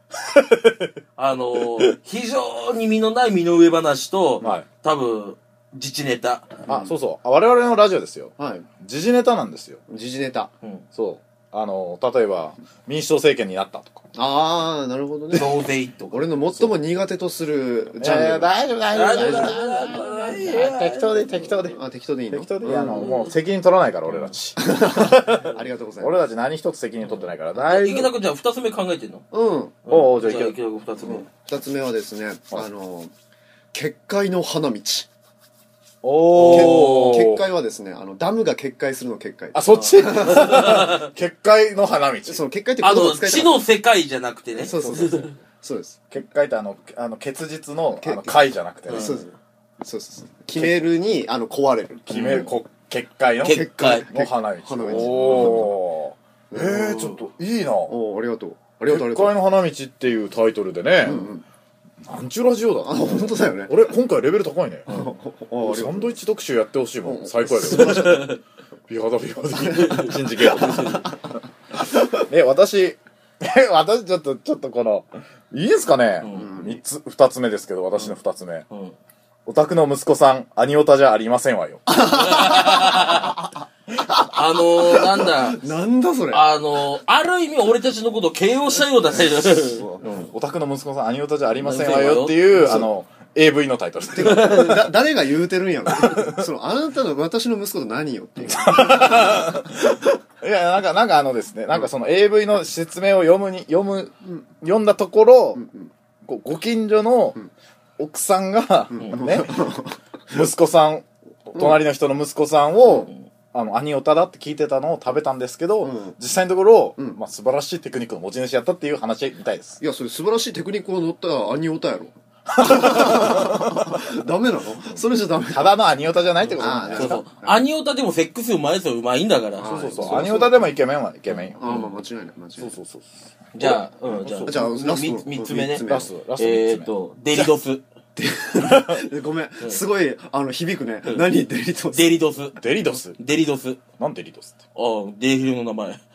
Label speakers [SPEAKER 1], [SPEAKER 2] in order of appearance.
[SPEAKER 1] あのー非常に身のない身の上話と、
[SPEAKER 2] はい
[SPEAKER 1] 多分自治ネタ、
[SPEAKER 2] あ、そうそう。あ我々のラジオですよ。
[SPEAKER 3] はい
[SPEAKER 2] 時事ネタなんですよ。
[SPEAKER 3] 時事ネタ
[SPEAKER 1] うん、
[SPEAKER 2] そう。あの、例えば、民主党政権になったとか。
[SPEAKER 3] ああなるほどね
[SPEAKER 1] 増税とか
[SPEAKER 3] 俺の最も苦手とするジャンル、
[SPEAKER 2] えー大丈夫、大丈夫、大丈夫
[SPEAKER 1] 大丈夫
[SPEAKER 2] あ。適当で、適当で。
[SPEAKER 3] あ適当でいいの
[SPEAKER 2] 適当で、いやあの、もう責任取らないから、俺たち。
[SPEAKER 3] ありがとうございます
[SPEAKER 2] 俺たち何一つ責任取ってないから、大
[SPEAKER 1] 池
[SPEAKER 2] 丈
[SPEAKER 1] 田君
[SPEAKER 2] 夫。
[SPEAKER 1] じゃあ2つ目考えてんの
[SPEAKER 3] うん
[SPEAKER 2] おうおうじゃあ
[SPEAKER 1] じゃあ池田君2つ目、
[SPEAKER 3] 二つ目はですねあの決壊の花道決
[SPEAKER 2] おー。
[SPEAKER 3] 決壊はですねあのダムが決壊するの決壊
[SPEAKER 2] あ、そっ ち結界の花道。
[SPEAKER 3] その決壊って言
[SPEAKER 1] あ
[SPEAKER 3] 葉
[SPEAKER 1] の
[SPEAKER 3] を使いた
[SPEAKER 1] 地
[SPEAKER 3] かっ
[SPEAKER 1] の世界じゃなくてね
[SPEAKER 3] たそうそうそうそうそうです
[SPEAKER 2] 結界ってあの、あの、結実の、
[SPEAKER 3] け
[SPEAKER 2] あの、界じゃなくてね、
[SPEAKER 3] そうですそうそうそう決めるにあの壊れる
[SPEAKER 2] 決める、こ結界の、
[SPEAKER 1] 結界
[SPEAKER 2] の花道。
[SPEAKER 3] 花道
[SPEAKER 2] おー。えー、ちょっと、いいな。
[SPEAKER 3] おおありがとうありがとうあ
[SPEAKER 2] 結
[SPEAKER 3] りがと
[SPEAKER 2] 界
[SPEAKER 3] う
[SPEAKER 2] の花道っていうタイトルでね、
[SPEAKER 3] うん
[SPEAKER 2] なんちゅうラジオ
[SPEAKER 3] あ
[SPEAKER 2] だ。
[SPEAKER 3] 本当だよね
[SPEAKER 2] 俺、今回レベル高いね。
[SPEAKER 3] あああり
[SPEAKER 2] サ
[SPEAKER 3] が
[SPEAKER 2] ン
[SPEAKER 3] と
[SPEAKER 2] ドイッチ特集やってほしいも。
[SPEAKER 3] うんん
[SPEAKER 2] 最高やけど。ビハダビハダ。信じけよ。え、私、え、私ちょっと、ちょっとこの、いいですかね三つ、二つ目ですけど、私の二つ目。
[SPEAKER 1] うん
[SPEAKER 2] オタクの息子さん、アニオタじゃありませんわよ。
[SPEAKER 1] あのー、なんだ
[SPEAKER 3] うなんだそれ
[SPEAKER 1] あのー、ある意味俺たちのことを形容したようだね
[SPEAKER 2] オタクの息子さん、アニオタじゃありませんわよっていう、あの、AV のタイトル。
[SPEAKER 3] だ誰が言うてるんやろ そのあなたの私の息子と何よっていう
[SPEAKER 2] いや、なんか、なんかあのですね、なんかその AV の説明を読むに、読む、読んだところ、ごご近所の奥さんが、ね、息子さん、隣の人の息子さんを、あの、兄オタだって聞いてたのを食べたんですけど、
[SPEAKER 3] ん
[SPEAKER 2] 実際のところ、
[SPEAKER 3] ん
[SPEAKER 2] まあ、素晴らしいテクニックの持ち主やったっていう話みたいです。
[SPEAKER 3] いや、それ素晴らしいテクニックを乗ったアニオタやろ。 ダメなのそれじゃダメ。
[SPEAKER 2] ただの兄オタじゃないってことなんだよ
[SPEAKER 3] あ
[SPEAKER 1] そ
[SPEAKER 2] ね
[SPEAKER 1] う。そうアニオタでもセックスうまいですようまいんだから
[SPEAKER 3] あー
[SPEAKER 2] そうそう
[SPEAKER 3] そ
[SPEAKER 2] そう
[SPEAKER 3] そう
[SPEAKER 2] う。兄オタでもイケメンはイケメンよ。
[SPEAKER 3] ああ、まあ間違いない、間違い
[SPEAKER 2] そ
[SPEAKER 3] な
[SPEAKER 2] う
[SPEAKER 3] い。
[SPEAKER 2] そうそうそう。
[SPEAKER 1] じゃあ、うん、じゃあ
[SPEAKER 3] じゃあラスト
[SPEAKER 1] み三つ目ね
[SPEAKER 3] 三つ目
[SPEAKER 2] ラスト、ラスト
[SPEAKER 1] えっ、
[SPEAKER 2] 3つ目。
[SPEAKER 1] とデリドス
[SPEAKER 3] えごめん、すごい、あの、響くね。何デリトス
[SPEAKER 1] デリドス
[SPEAKER 2] デリドス
[SPEAKER 1] デリドス
[SPEAKER 2] なんデリドスって。
[SPEAKER 1] ああデリフィルの名前